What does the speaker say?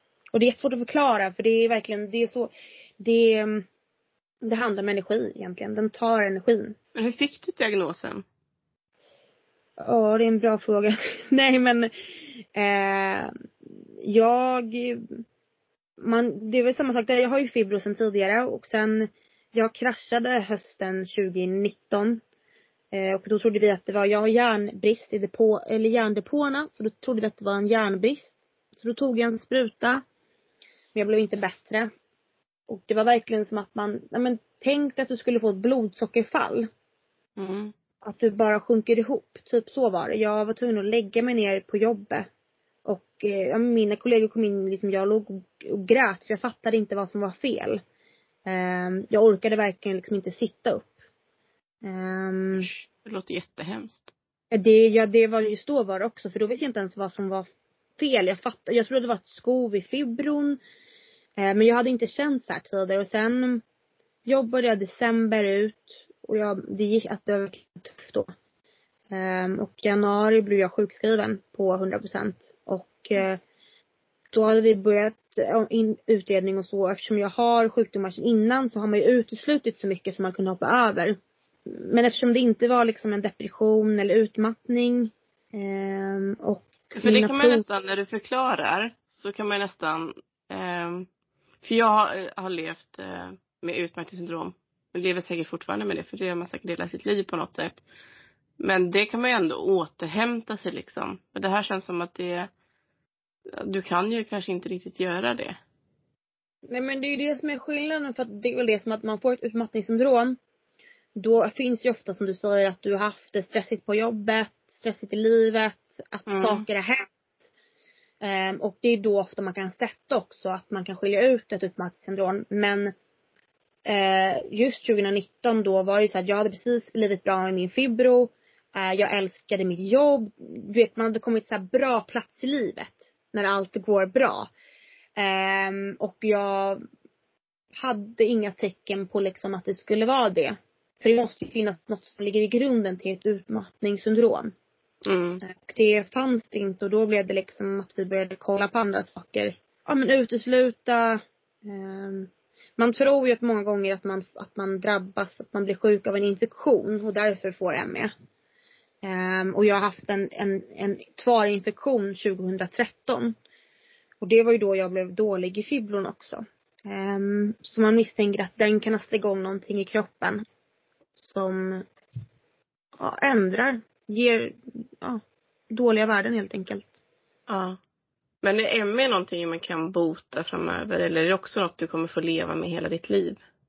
och det är svårt att förklara för det är verkligen, det är så, det, det handlar om energi egentligen. Den tar energin. Men hur fick du diagnosen? Ja, det är en bra fråga. Nej men eh, jag man, det är väl samma sak där. Jag har ju fibro sen tidigare och sen jag kraschade hösten 2019. Eh, och då trodde vi att det var, jag har järnbrist i depå, eller järndepåerna. Så då trodde vi att det var en järnbrist. Så då tog jag en spruta. Men jag blev inte bättre. Och det var verkligen som att man, ja men tänk dig att du skulle få ett blodsockerfall Mm. att du bara sjunker ihop. Typ så var det. Jag var tvungen att lägga mig ner på jobbet. Och eh, mina kollegor kom in, liksom, jag låg och, och grät för jag fattade inte vad som var fel. Ehm, jag orkade verkligen liksom inte sitta upp. Ehm, Det låter jättehemskt. det, ja, det var just då var det också för då visste jag inte ens vad som var fel. Jag fattade, jag trodde det var ett skov i fibron. Eh, men jag hade inte känt så här tidigare och sen jobbade jag december ut och jag, det gick att det var tufft då. Ehm, och januari blev jag sjukskriven på 100 procent och eh, då hade vi börjat eh, in, utredning och så. Eftersom jag har sjukdomar sedan innan så har man ju uteslutit så mycket som man kunde hoppa över. men eftersom det inte var liksom en depression eller utmattning ehm, och För det kan man nästan, när du förklarar, så kan man nästan, ehm, för jag har, har levt eh, med utmattningssyndrom. Lever säkert fortfarande med det, för det har man säkert hela sitt liv på något sätt. Men det kan man ju ändå återhämta sig liksom. Men det här känns som att det, du kan ju kanske inte riktigt göra det. Nej men det är ju det som är skillnaden för att det är väl det som att man får ett utmattningssyndrom. Då finns ju ofta som du säger att du har haft det stressigt på jobbet, stressigt i livet, att Mm. saker har hänt. Ehm, och det är då ofta man kan sätta också att man kan skilja ut ett utmattningssyndrom. Men just 2019 då var det så att jag hade precis blivit bra med min fibro. Eh, jag älskade mitt jobb. Du vet man hade kommit så bra plats i livet. När allt går bra. Ehm, och jag hade inga tecken på liksom att det skulle vara det. För det måste ju finnas något som ligger i grunden till ett utmattningssyndrom. Mm. Och det fanns det inte och då blev det liksom att vi började kolla på andra saker. Ja men utesluta. ehm, man tror ju att många gånger att man, att man drabbas, att man blir sjuk av en infektion och därför får ME. Um, ehm, och jag har haft en, en, en tvarinfektion 2013. Och det var ju då jag blev dålig i fibron också. Um, så man misstänker att den kan ha satt igång någonting i kroppen. Som ja, ändrar, ger ja, dåliga värden helt enkelt. Ja. Men är ME någonting man kan bota framöver eller är det också något du kommer få leva med hela ditt liv?